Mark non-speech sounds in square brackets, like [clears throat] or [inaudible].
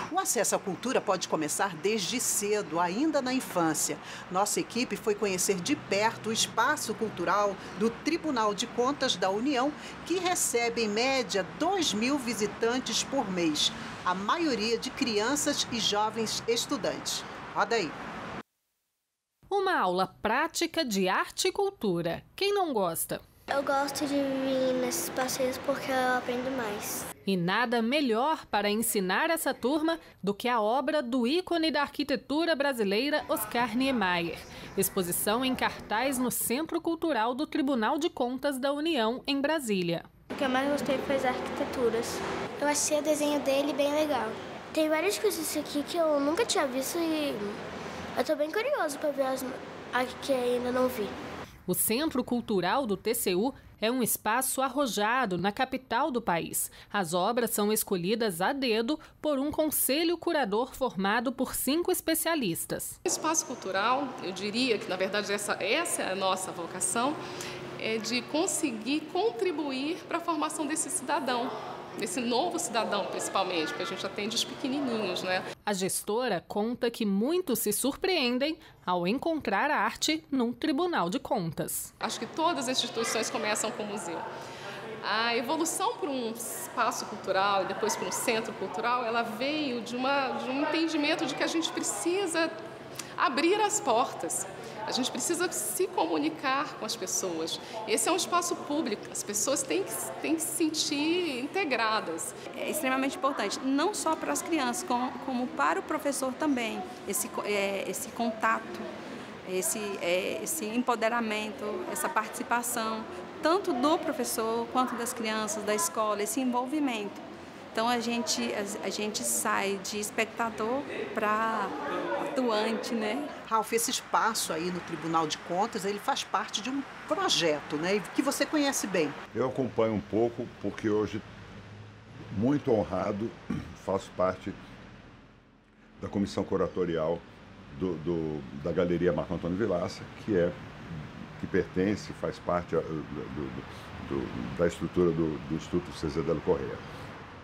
O acesso à cultura pode começar desde cedo, ainda na infância. Nossa equipe foi conhecer de perto o espaço cultural do Tribunal de Contas da União, que recebe em média 2 mil visitantes por mês, a maioria de crianças e jovens estudantes. Roda aí. Uma aula prática de arte e cultura. Quem não gosta? Eu gosto de vir nesses passeios porque eu aprendo mais. E nada melhor para ensinar essa turma do que a obra do ícone da arquitetura brasileira Oscar Niemeyer. Exposição em cartaz no Centro Cultural do Tribunal de Contas da União, em Brasília. O que eu mais gostei foi as arquiteturas. Eu achei o desenho dele bem legal. Tem várias coisas aqui que eu nunca tinha visto e eu estou bem curioso para ver as que ainda não vi. O Centro Cultural do TCU é um espaço arrojado na capital do país. As obras são escolhidas a dedo por um conselho curador formado por cinco especialistas. O espaço cultural, eu diria que na verdade essa, essa é a nossa vocação, é de conseguir contribuir para a formação desse cidadão desse novo cidadão, principalmente, porque a gente atende os pequenininhos, né? A gestora conta que muitos se surpreendem ao encontrar a arte num tribunal de contas. Acho que todas as instituições começam com o museu. A evolução para um espaço cultural e depois para um centro cultural, ela veio de, uma, de um entendimento de que a gente precisa abrir as portas. A gente precisa se comunicar com as pessoas. Esse é um espaço público, as pessoas têm que, têm que se sentir integradas. É extremamente importante, não só para as crianças, como, como para o professor também, esse, é, esse contato, esse, é, esse empoderamento, essa participação, tanto do professor quanto das crianças, da escola, esse envolvimento. Então a gente, a, a gente sai de espectador para atuante, né? Ralf, esse espaço aí no Tribunal de Contas, ele faz parte de um projeto, né? Que você conhece bem. Eu acompanho um pouco porque hoje, muito honrado, [clears throat] faço parte da comissão curatorial do, do, da Galeria Marco Antônio Vilaça, que é que pertence, faz parte do, do, da estrutura do, do Instituto César Del Correia.